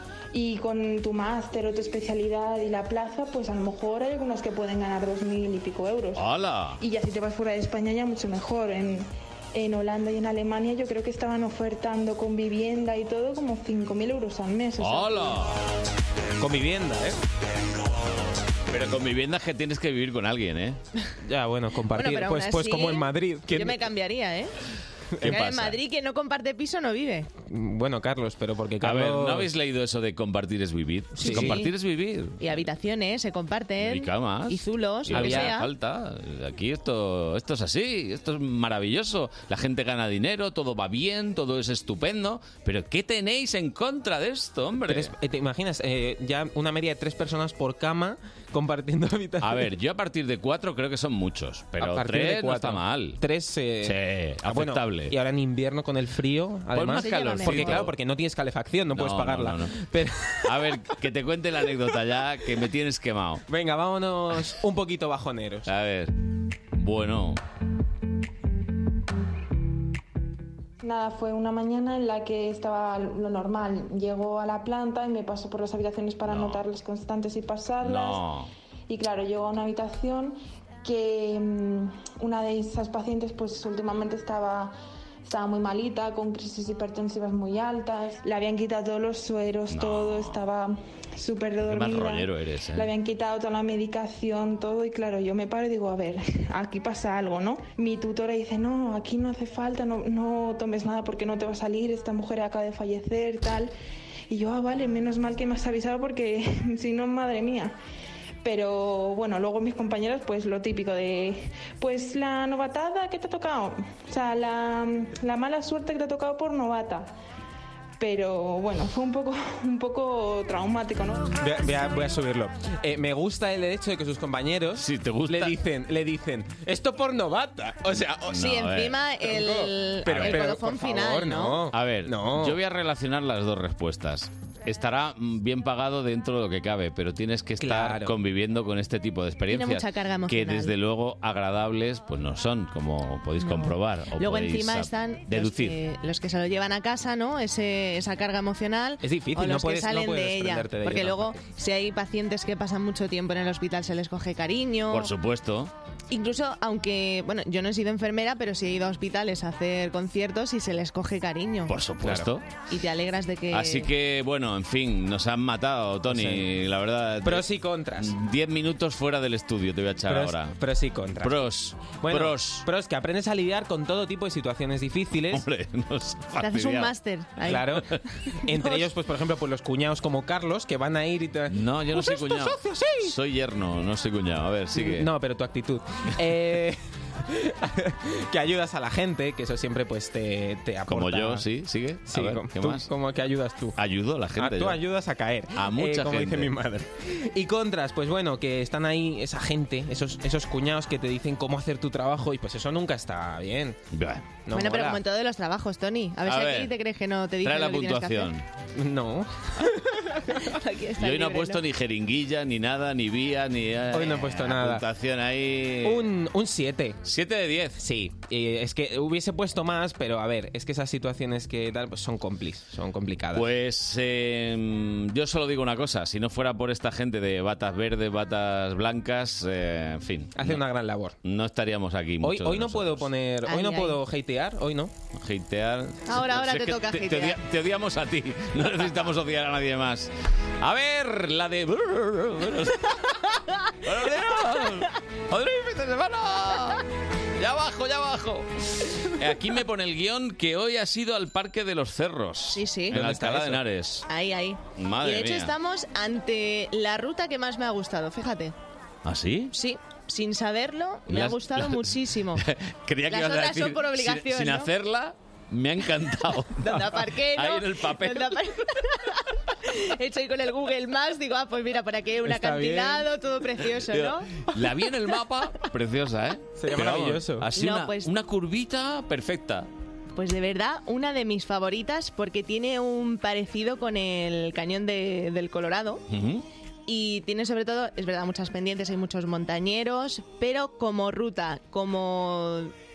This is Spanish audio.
y con tu máster o tu especialidad y la plaza, pues a lo mejor hay algunos que pueden ganar dos mil y pico euros. Ah. ¡Hala! Y ya si te vas fuera de España ya mucho mejor. En, en Holanda y en Alemania yo creo que estaban ofertando con vivienda y todo como 5.000 euros al mes. o sea, ¡Hola! Con vivienda, ¿eh? Pero con vivienda es que tienes que vivir con alguien, ¿eh? Ya, bueno, compartir. Bueno, pero aún Pues- pues así, como en Madrid. Yo me cambiaría, ¿eh? ¿Qué Claro, En pasa? Madrid quien no comparte piso no vive. Bueno, Carlos, pero porque A Carlos... ver, ¿no habéis leído eso de compartir es vivir? Sí. Compartir es vivir. Y habitaciones se comparten. Y camas. Y zulos, Y lo que había sea. falta. Aquí esto, esto es así, esto es maravilloso. La gente gana dinero, todo va bien, todo es estupendo. Pero ¿qué tenéis en contra de esto, hombre? Tres- eh, ¿Te imaginas? eh, ya una media de tres personas por cama compartiendo habitación. A ver, yo a partir de cuatro creo que son muchos, A pero partir de tres no cuatro. está mal. Tres, eh, sí, Ah, bueno, aceptable. y ahora en invierno con el frío, además. más Se calorcito. porque claro, porque no tienes calefacción, no, puedes No, pagarla. no, no, no. Pero A ver, que te cuente la anécdota ya, que me tienes quemado. venga, vámonos un poquito bajoneros. A ver, bueno, Nada, fue una mañana en la que estaba lo normal. Llego a la planta y me paso por las habitaciones para anotar las constantes y pasarlas. No. Y claro, llego a una habitación que mm, una de esas pacientes pues últimamente estaba, estaba muy malita, con crisis hipertensivas muy altas. Le habían quitado todos los sueros, todo, estaba súper dormida. rollero eres, ¿eh? Le habían quitado toda la medicación, todo. Y claro, yo me paro y digo, a ver, aquí pasa algo, ¿no? Mi tutora dice, no, aquí no hace falta, no, no tomes nada porque no te va a salir, esta mujer acaba de fallecer, tal. Y yo, ah, vale, menos mal que me has avisado porque si no, madre mía. Pero bueno, luego mis compañeros, pues lo típico de, pues la novatada que te ha tocado, o sea, la, la mala suerte que te ha tocado por novata. Pero bueno, fue un poco, un poco traumático, ¿no? Voy a, voy a- voy a subirlo. Eh, me gusta el hecho de que sus compañeros le dicen, le dicen, esto por novata. O sea, o- Sí, encima el, Pero- el pero, colofón por final, favor, ¿no? a ver, yo voy a relacionar las dos respuestas. Estará mm, bien pagado dentro de lo que cabe, pero tienes que estar Claro. conviviendo con este tipo de experiencias mucha carga que emocional. desde luego agradables pues no son, como podéis comprobar o Luego podéis, encima ah, están deducir. Los, que, los que se lo llevan a casa, ¿no? Ese, esa carga emocional. Es difícil, o los no puedes- que no salen puedes de ella. desprenderte de porque ello luego, si hay pacientes que pasan mucho tiempo en el hospital, se les coge cariño. Por supuesto. Incluso, aunque, bueno, yo no he sido enfermera, pero sí he ido a hospitales a hacer conciertos y se les coge cariño. Por supuesto. Y te alegras de que... Así que, bueno, en fin, nos han matado, Tony, Sí. la verdad. Pros y contras. Diez minutos fuera del estudio te voy a echar Pros- ahora. Pros y contras. Pros. Bueno, pros. que aprendes a lidiar con todo tipo de situaciones difíciles. Hombre, no es Te haces un máster. ahí. Claro. Entre ellos, pues, por ejemplo, pues los cuñados como Carlos, que van a ir y te... No, yo no Pues soy esto cuñado. se hace así. Soy yerno, no soy cuñado. A ver, sigue. No, pero tu actitud. Eh, que ayudas a la gente, que eso siempre pues te, te aporta. Como yo, sí, sigue. Sí, a ver, como, ¿qué tú, más? como que ayudas tú. Ayudo a la gente. Ah, tú yo. ayudas a caer. eh, A mucha como gente. dice mi madre. Y contras, pues bueno, que están ahí esa gente, esos, esos cuñados que te dicen cómo hacer tu trabajo y pues eso nunca está bien. No bueno, pero mola. como en todos los trabajos, Tony. A ver A si ver, aquí te crees que no te dicen Trae la lo que tienes que puntuación. No. hacer. Aquí Yo está hoy no he libre, puesto ni jeringuilla, ni nada, ni vía, ni. eh, Hoy no he puesto nada. Puntuación ahí. Un 7. ¿7 de 10? Eh, Sí. Eh, es que hubiese puesto más, pero a ver, es que esas situaciones que tal pues son complis, son complicadas. Pues eh, yo solo digo una cosa, si no fuera por esta gente de batas verdes, batas blancas, eh, en fin. Hace no- una gran labor. No estaríamos aquí. Hoy, muchos de hoy no nosotros. puedo poner, hoy Ay, no ay. puedo hatear, hoy no. Hatear. Ahora, ahora Si es te que toca te, hatear. odia- te odiamos a ti, no necesitamos odiar a nadie más. A ver, la de... ¡Madrid, fin de semana! ¡Ya abajo, ya abajo! Aquí me pone el guión que hoy ha sido al Parque de los Cerros. Sí, sí. En ¿Dónde está Alcalá de Henares. eso? Ahí, ahí. Madre y de hecho mía. estamos ante la ruta que más me ha gustado, fíjate. ¿Ah, sí? Sí, sin saberlo, me Las- ha gustado las- muchísimo. Creía que Las ibas a otras decir, son por sin- obligación, Sin, ¿no? hacerla, me ha encantado. ¿Dónde aparqué? ¿no? Ahí en el papel. ¿Dónde apar- Estoy con el Google Maps, digo, ah, pues mira, por aquí hay un Está bien. acantilado, todo precioso, Digo, ¿no? La vi en el mapa, preciosa, ¿eh? Sería maravilloso. Así No, una, pues- una curvita perfecta. Pues de verdad, una de mis favoritas porque tiene un parecido con el cañón de- del Colorado. Ujú. Y tiene sobre todo, es verdad, muchas pendientes, hay muchos montañeros, pero como ruta, como